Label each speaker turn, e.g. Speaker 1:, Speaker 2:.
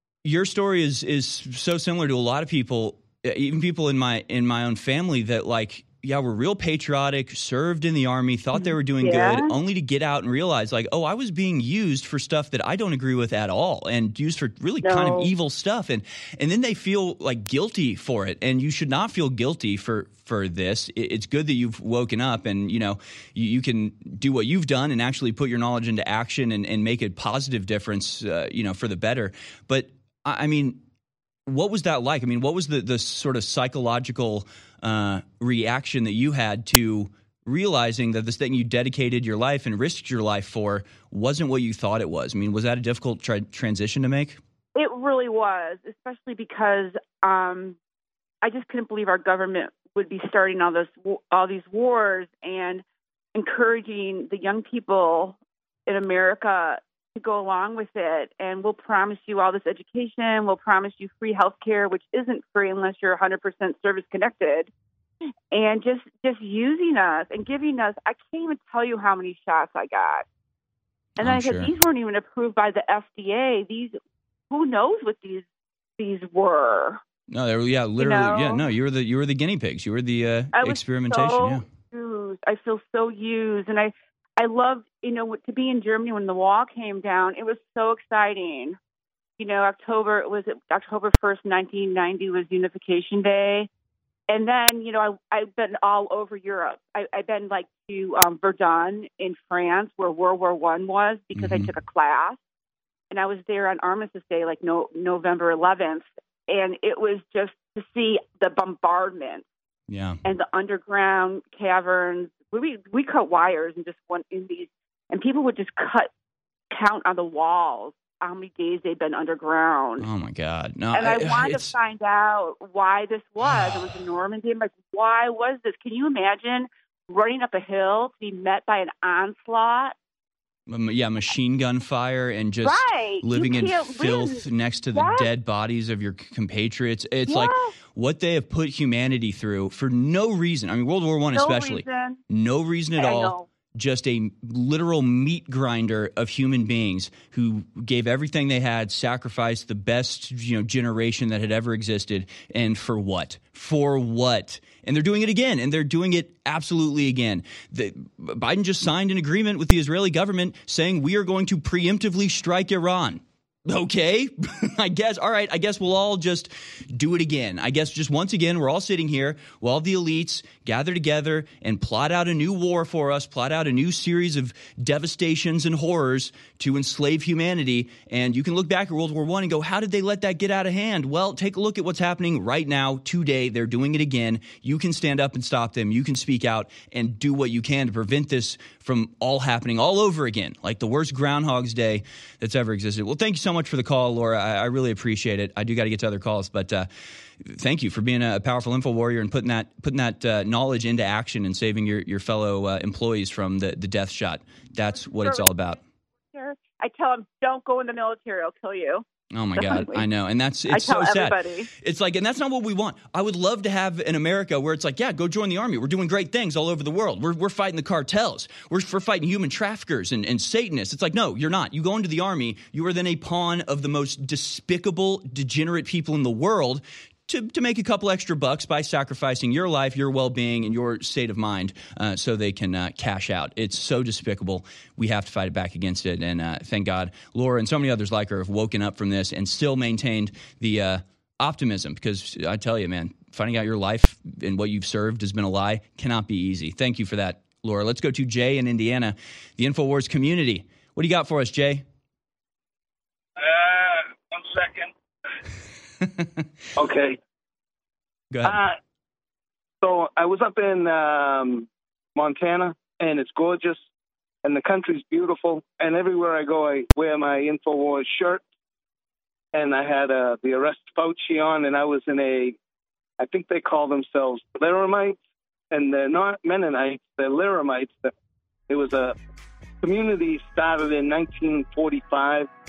Speaker 1: your story is is so similar to a lot of people, uh, even people in my in my own family that like. Yeah, we were real patriotic, served in the army, thought they were doing
Speaker 2: Yeah.
Speaker 1: good, only to get out and realize, like, oh, I was being used for stuff that I don't agree with at all, and used for really kind of evil stuff, and and then they feel like guilty for it, and you should not feel guilty for for this. It's good that you've woken up, and you know you, you can do what you've done and actually put your knowledge into action and, and make a positive difference, uh, you know, for the better. But I I mean, what was that like? I mean, what was the the sort of psychological uh, reaction that you had to realizing that this thing you dedicated your life and risked your life for wasn't what you thought it was? I mean, was that a difficult tra- transition to make?
Speaker 2: It really was, especially because um, I just couldn't believe our government would be starting all this all these wars and encouraging the young people in America to go along with it. And we'll promise you all this education. We'll promise you free health care, which isn't free unless you're 100% service connected. And just just using us and giving us. I can't even tell you how many shots I got. And then
Speaker 1: I'm
Speaker 2: I said,
Speaker 1: sure.
Speaker 2: these weren't even approved by the FDA. These, who knows what these these were?
Speaker 1: No, they were, yeah, literally,
Speaker 2: know?
Speaker 1: yeah. No, you were the you were the guinea pigs. You were the uh, experimentation.
Speaker 2: so
Speaker 1: yeah.
Speaker 2: used. I feel so used, and I, I loved, you know to be in Germany when the wall came down. It was so exciting. You know, October was it October first, nineteen ninety was Unification Day, and then you know I I've been all over Europe. I, I've been like to um, Verdun in France where World War One was because I took a class, and I was there on Armistice Day, like no November eleventh, and it was just to see the bombardment
Speaker 1: Yeah.
Speaker 2: and the underground caverns. We we cut wires and just went in these, and people would just cut count on the walls how many days they'd been underground.
Speaker 1: Oh my God. No,
Speaker 2: and I, wanted to find out why this was. It was in Normandy. I'm like, why was this? Can you imagine running up a hill to be met by an onslaught?
Speaker 1: Yeah, machine gun fire and just
Speaker 2: Right.
Speaker 1: Living in filth
Speaker 2: win.
Speaker 1: next to the dead bodies of your compatriots. It's like what they have put humanity through for no reason. I mean, World War One
Speaker 2: No
Speaker 1: especially,
Speaker 2: reason.
Speaker 1: no reason at
Speaker 2: I
Speaker 1: all.
Speaker 2: know.
Speaker 1: Just a literal meat grinder of human beings who gave everything they had, sacrificed the best you know generation that had ever existed, and for what? For what? And they're doing it again, and they're doing it absolutely again. The, Biden just signed an agreement with the Israeli government saying we are going to preemptively strike Iran. Okay, I guess. All right, I guess we'll all just do it again. I guess just once again, we're all sitting here while the elites gather together and plot out a new war for us, plot out a new series of devastations and horrors to enslave humanity. And you can look back at World War One and go, how did they let that get out of hand? Well, take a look at what's happening right now, today. They're doing it again. You can stand up and stop them. You can speak out and do what you can to prevent this from all happening all over again, like the worst Groundhog's Day that's ever existed. Well, thank you so much for the call, Laura. I, I really appreciate it. I do got to get to other calls, but uh, thank you for being a powerful info warrior and putting that putting that uh, knowledge into action and saving your your fellow uh, employees from the the death shot. That's what it's all about.
Speaker 2: Sure. I tell them, don't go in the military; I'll kill you.
Speaker 1: Oh my God, I know, and that's
Speaker 2: I
Speaker 1: it's so sad.
Speaker 2: everybody.
Speaker 1: It's like, and that's not what we want. I would love to have an America where it's like, yeah, go join the army. We're doing great things all over the world. We're, we're fighting the cartels. We're, we're fighting human traffickers and, and Satanists. It's like, no, you're not. You go into the army, you are then a pawn of the most despicable, degenerate people in the world. To, to make a couple extra bucks by sacrificing your life, your well being, and your state of mind uh, so they can uh, cash out. It's so despicable. We have to fight back against it. And uh, thank God, Laura and so many others like her have woken up from this and still maintained the uh, optimism because I tell you, man, finding out your life and what you've served has been a lie cannot be easy. Thank you for that, Laura. Let's go to Jay in Indiana, the InfoWars community. What do you got for us, Jay?
Speaker 3: Uh, one second. okay.
Speaker 1: Go ahead.
Speaker 3: Uh, so I was up in um, Montana, and it's gorgeous, and the country's beautiful. And everywhere I go, I wear my Infowars shirt, and I had uh, the arrest Fauci on, and I was in a, I think they call themselves Laramites, and they're not Mennonites, they're Laramites. It was a community started in 1945,